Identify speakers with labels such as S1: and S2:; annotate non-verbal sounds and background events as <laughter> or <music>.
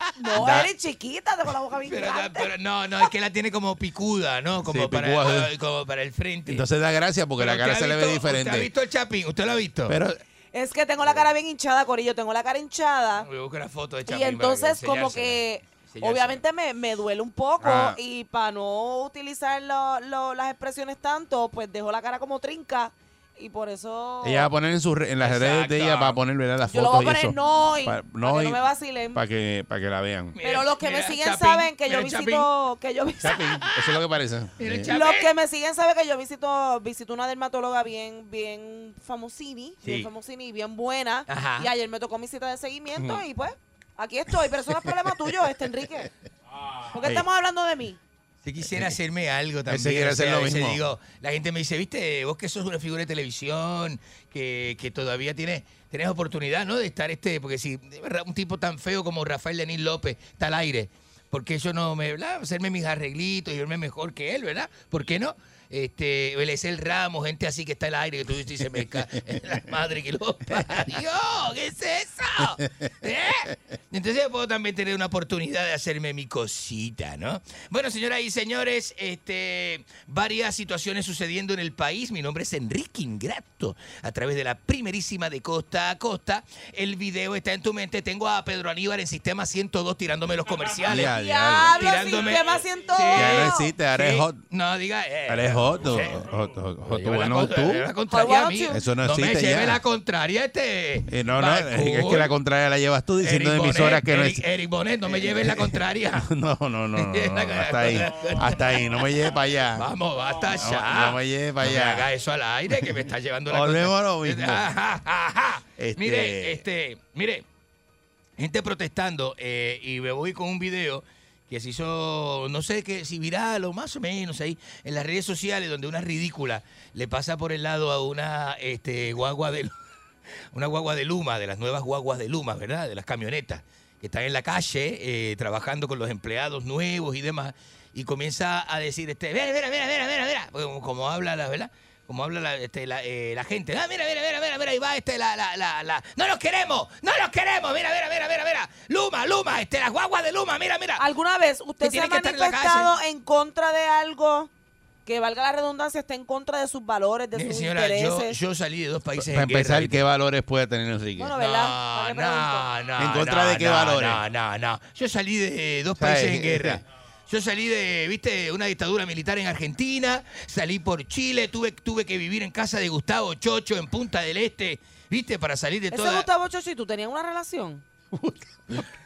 S1: no,
S2: da-
S1: eres chiquita, tengo la boca bien
S3: Pero,
S1: grande.
S3: pero no, no, es que la tiene como picuda, ¿no? Como,
S2: Sí,
S3: para,
S2: picuda, sí.
S3: como para el frente.
S2: entonces da gracia porque
S3: Pero
S2: la cara
S3: usted
S2: se le
S3: ha
S2: ve
S3: visto- ¿Usted ha
S2: diferente.
S3: visto el chapín? ¿Usted lo ha visto?
S2: Pero
S1: <laughs> Es que tengo la cara bien hinchada, Corillo, tengo la cara hinchada.
S3: Voy a buscar la foto de
S1: Y
S3: chapín. para
S1: entonces
S3: enseñársela.
S1: como que
S3: Enseñársela.
S1: obviamente me, me duele un poco
S2: Ah.
S1: y para no utilizar lo- lo- las expresiones tanto, pues dejo la cara como trinca y por eso
S2: ella va a poner en, sus re- en las redes
S3: Exacto.
S2: de ella, va a poner ¿verdad? las
S1: yo
S2: fotos
S1: lo voy
S2: y
S1: a poner
S2: eso.
S1: no hoy,
S2: Pa-
S1: para que
S2: y-
S1: no me vacilen.
S2: Para que, para que la vean.
S3: Mira,
S1: Pero los que me
S3: mira,
S1: siguen
S3: Chapín,
S1: saben que
S3: mira
S1: yo
S3: el Chapín.
S1: visito, que yo visito
S2: Chapín, eso es lo que parece.
S3: Mira el
S2: Eh,
S3: chapín.
S1: Los que me siguen saben que yo visito, visito una dermatóloga bien, bien famosini, bien
S3: Sí.
S1: famosini y bien buena.
S3: Ajá.
S1: Y ayer me tocó mi cita de seguimiento
S3: <laughs> Ah.
S1: y pues, aquí estoy. Pero eso no es problema tuyo, este Enrique. ¿Por
S2: Oye.
S1: qué estamos hablando de mí?
S3: Yo quisiera hacerme algo también.
S2: quiere
S3: o
S2: hacer
S3: sea,
S2: lo
S3: a veces
S2: mismo.
S3: digo, la gente me dice, viste, vos que sos una figura de televisión, que, que todavía tienes, tenés oportunidad, ¿no? De estar este, porque si un tipo tan feo como Rafael Lenín López está al aire, porque yo no me, ¿verdad? Hacerme mis arreglitos y verme mejor que él, ¿verdad? ¿Por qué no? Este, el Ramos, gente así que está al aire, que tú dices, me ca- <laughs> la madre que lo parió, ¿qué es eso? <laughs> ¿Eh? Entonces puedo también tener una oportunidad de hacerme mi cosita, ¿no? Bueno, señoras y señores, este, varias situaciones sucediendo en el país. Mi nombre es Enrique Ingrato. A través de la primerísima de Costa a Costa, el video está en tu mente. Tengo a Pedro Aníbal en Sistema 102
S2: <laughs>
S3: tirándome los comerciales.
S2: Ya, ya.
S1: Diablo, Sistema 102.
S2: Ya no existe, ahora es
S3: Sí.
S2: hot.
S3: No, diga... eh,
S2: Ahora es hot.
S3: sí.
S2: hot, hot, hot, hot,
S3: Lleva la
S2: bueno,
S3: contra-
S2: tú.
S3: lleva la contraria a mí.
S2: Eso no
S3: me
S2: existe
S3: lleve
S2: ya.
S3: la contraria este.
S2: Eh, no, no,
S3: Bacul.
S2: es que la contraria la llevas tú diciendo de
S3: Eric
S2: emisoras
S3: Bonet,
S2: que no
S3: Eric-
S2: es. Eh,
S3: Eric Bonet, no me lleves la contraria.
S2: <laughs> No, no, no,
S3: <laughs>
S2: no, no, no, hasta ahí, hasta ahí, no me lleves para allá.
S3: Vamos, basta
S2: eh. No,
S3: ya.
S2: no me lleve para
S3: No me
S2: allá.
S3: haga eso al aire que me está llevando la
S2: Volvemos a lo
S3: contra-
S2: mismo.
S3: Ajá, ajá.
S2: Este-
S3: Mire, este, mire, gente protestando eh, y me voy con un video que se hizo, no sé qué, si viral o más o menos ahí en las redes sociales donde una ridícula le pasa por el lado a una este, guagua de <laughs> una guagua de Luma, de las nuevas guaguas de Luma, ¿verdad? De las camionetas que están en la calle eh, trabajando con los empleados nuevos y demás y comienza a decir este, mira, mira, mira, mira, mira, mira, porque como, como habla la, ¿verdad? Como habla la, este, la, eh, la gente, ah, mira, mira, mira, mira, mira, ahí va este, la, la, la, la, no nos queremos, no nos queremos, mira, mira, mira, mira, mira, Luma, Luma, este, las guaguas de Luma, mira, mira.
S1: ¿Alguna vez usted
S3: Que
S1: se ha
S3: tiene que estar en la
S1: manifestado en contra de algo que valga la redundancia, está en contra de sus valores, de
S3: Mire,
S1: sus
S3: señora, yo,
S1: intereses?
S3: yo salí de dos países
S2: Para
S3: en guerra,
S2: empezar,
S3: ¿viste?
S2: ¿qué valores puede tener Enrique?
S1: Bueno,
S3: No,
S1: ¿verdad?
S3: no, no.
S2: ¿En contra
S3: no,
S2: de qué
S3: no,
S2: valores?
S3: No, no, no. Yo salí de dos
S2: ¿Sabes?
S3: países
S2: <laughs>
S3: en guerra. Yo salí de, viste, una dictadura militar en Argentina, salí por Chile, tuve, tuve que vivir en casa de Gustavo Chocho en Punta del Este, viste, para salir de
S1: Ese
S3: toda...
S1: Gustavo Chochi, ¿tú tenías una relación?